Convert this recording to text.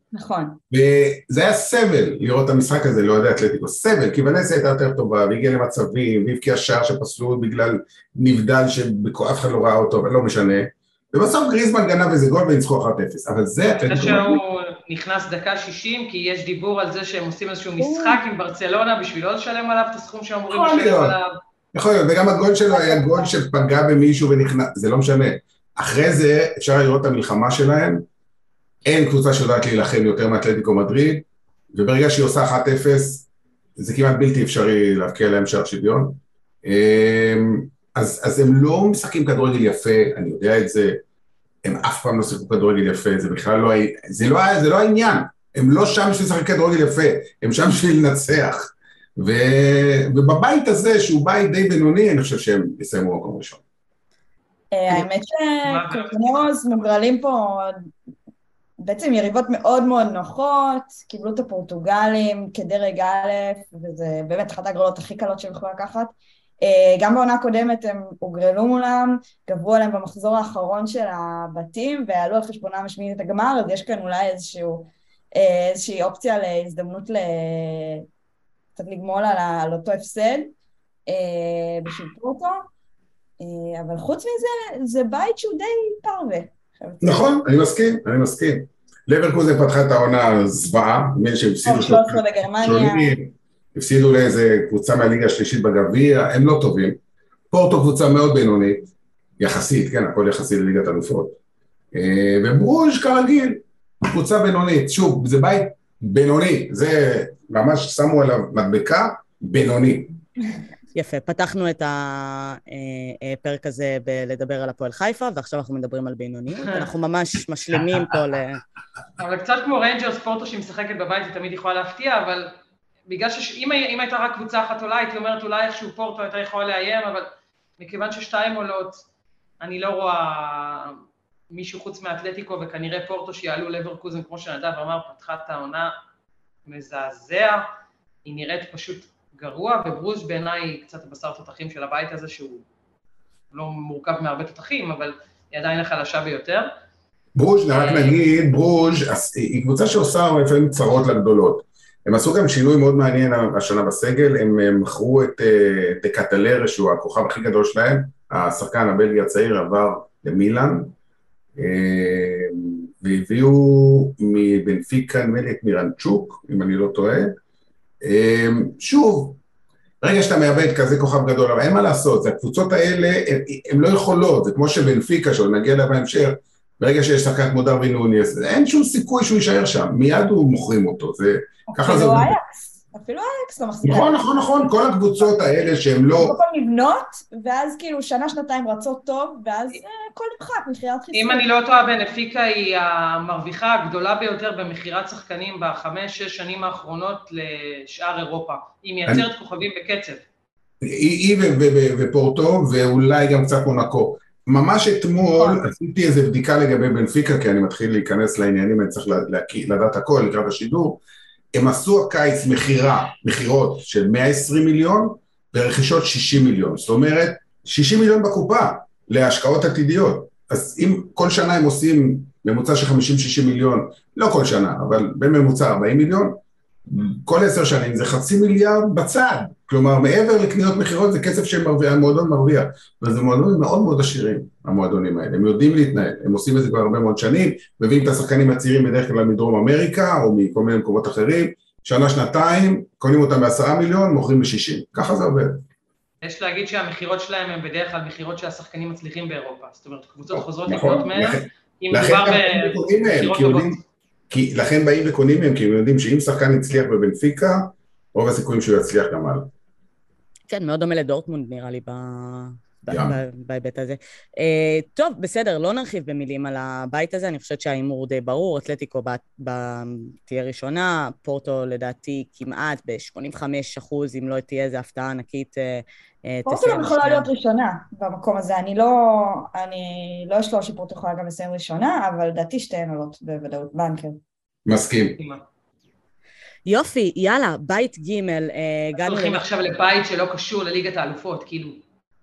נכון. וזה היה סבל לראות את המשחק הזה לאוהדי אתלטיקו, סבל, כי ולנסיה הייתה יותר טובה, והגיעה למצבים, והבקיעה שער שפסלו בגלל נבדל שאף אחד לא ראה אותו, אבל לא משנה. ובסוף גריזמן גנב איזה גול וניצחו 1-0, אבל זה אתלטיקו מדריד. שהוא נכנס דקה 60, כי יש דיבור על זה שהם עושים איזשהו משחק עם ברצלונה בשביל לא לשלם עליו את הסכום שהם אמורים לשלם. עליו. יכול להיות, וגם הגול שלו היה גול שפגע במישהו ונכנס, זה לא משנה. אחרי זה אפשר לראות את המלחמה שלהם, אין קבוצה שיודעת להילחם יותר מאתלטיקו מדריד, וברגע שהיא עושה 1-0, זה כמעט בלתי אפשרי להבקיע להם שער שוויון. אז, אז הם לא משחקים כדורגל יפה, אני יודע את זה, הם אף פעם לא שיחקו כדורגל יפה, זה בכלל לא, זה לא, זה לא העניין, הם לא שם בשביל לשחק כדורגל יפה, הם שם בשביל לנצח. ו... ובבית הזה, שהוא בית די בינוני, אני חושב שהם יסיימו במקום ראשון. אה, האמת שקורקינרוז מוגרלים פה בעצם יריבות מאוד מאוד נוחות, קיבלו את הפורטוגלים כדרג א', וזה באמת אחת ההגרלות הכי קלות שהם יכולים לקחת. אה, גם בעונה הקודמת הם הוגרלו מולם, גברו עליהם במחזור האחרון של הבתים, ועלו על חשבונם השמינית הגמר, אז יש כאן אולי איזשהו, אה, איזושהי אופציה להזדמנות ל... קצת לגמול על, ה- על אותו הפסד אה, בשביל פורטו. אבל חוץ מזה, זה בית שהוא די פרווה. נכון, אני מסכים, אני מסכים. לברקוזן פתחה את העונה זוועה, לי שהם הפסידו 13 בגרמניה. שונים, הפסידו לאיזה קבוצה מהליגה השלישית בגביע, הם לא טובים. פורטו קבוצה מאוד בינונית, יחסית, כן, הכל יחסי לליגת אלופות. אה, וברוז' כרגיל, קבוצה בינונית. שוב, זה בית בינוני, זה ממש שמו עליו מדבקה, בינוני. יפה, פתחנו את הפרק הזה בלדבר על הפועל חיפה, ועכשיו אנחנו מדברים על בינוניות, אנחנו ממש משלימים פה ל... אבל קצת כמו ריינג'רס פורטו שהיא משחקת בבית, היא תמיד יכולה להפתיע, אבל בגלל שאם אם הייתה רק קבוצה אחת עולה, הייתי אומרת אולי איכשהו פורטו הייתה יכולה לאיים, אבל מכיוון ששתיים עולות, אני לא רואה מישהו חוץ מאתלטיקו, וכנראה פורטו שיעלו לברקוזן, כמו שנדב אמר, פתחה את העונה מזעזע. היא נראית פשוט גרוע, וברוז' בעיניי קצת הבשר תותחים של הבית הזה, שהוא לא מורכב מהרבה תותחים, אבל היא עדיין החלשה ביותר. ברוז', רק נגיד, ברוז' היא קבוצה שעושה לפעמים צרות לגדולות. הם עשו גם שינוי מאוד מעניין השנה בסגל, הם מכרו את דקטלר, שהוא הכוכב הכי גדול שלהם, השחקן הבלגי הצעיר עבר למילאן, אה, והביאו מבנפיקה, נדמה לי את מירנצ'וק, אם אני לא טועה. אה, שוב, ברגע שאתה מאבד כזה כוכב גדול, אבל אין מה לעשות, זה הקבוצות האלה, הן לא יכולות, זה כמו שבנפיקה, שעוד נגיע אליה בהמשך, ברגע שיש שחקן כמו דרווין נוניס, אין שום סיכוי שהוא יישאר שם, מיד הוא מוכרים אותו, זה... ככה זה... אפילו אייקס, אפילו אייקס לא מחזיקה. נכון, נכון, נכון, כל הקבוצות האלה שהן לא... כל פעם לבנות, ואז כאילו שנה, שנתיים רצות טוב, ואז הכל נמחק, מכירת חיסון. אם אני לא טועה, בנפיקה היא המרוויחה הגדולה ביותר במכירת שחקנים בחמש, שש שנים האחרונות לשאר אירופה. היא מייצרת כוכבים בקצב. היא ופורטו, ואולי גם קצת מונקו. ממש אתמול נכון. עשיתי איזו בדיקה לגבי בנפיקה, כי אני מתחיל להיכנס לעניינים, אני צריך לדעת הכל לקראת השידור. הם עשו הקיץ מכירה, מכירות של 120 מיליון ורכישות 60 מיליון. זאת אומרת, 60 מיליון בקופה להשקעות עתידיות. אז אם כל שנה הם עושים ממוצע של 50-60 מיליון, לא כל שנה, אבל בממוצע 40 מיליון, כל עשר שנים זה חצי מיליארד בצד. כלומר, מעבר לקניות מכירות זה כסף שהמועדון מרוויח. וזה מועדונים מאוד מאוד עשירים, המועדונים האלה. הם יודעים להתנהל, הם עושים את זה כבר הרבה מאוד שנים, מביאים את השחקנים הצעירים בדרך כלל מדרום אמריקה או מכל מיני מקומות אחרים, שנה, שנתיים, קונים אותם בעשרה מיליון, מוכרים בשישים. ככה זה עובד. יש להגיד שהמכירות שלהם הם בדרך כלל מכירות שהשחקנים מצליחים באירופה. זאת אומרת, קבוצות חוזרות נכון, לקנות מהם, אם מדובר במכירות טובות. כי לכן באים וקונים מהם, כי הם יודעים שאם שחקן הצליח בבנפיקה, רוב הסיכויים שהוא יצליח גם הלאה. כן, מאוד דומה לדורטמונד נראה לי בהיבט הזה. Uh, טוב, בסדר, לא נרחיב במילים על הבית הזה, אני חושבת שההימור די ברור, אתלטיקו תהיה ראשונה, פורטו לדעתי כמעט ב-85 אחוז, אם לא תהיה איזו הפתעה ענקית, uh, פורטו גם יכולה להיות ראשונה במקום הזה, אני לא, אני לא אשלול שפורטו יכולה גם לסיים ראשונה, אבל לדעתי שתיהן עולות בוודאות, בנקר. מסכים. יופי, יאללה, בית ג' הגענו... הולכים עכשיו לבית שלא קשור לליגת האלופות, כאילו,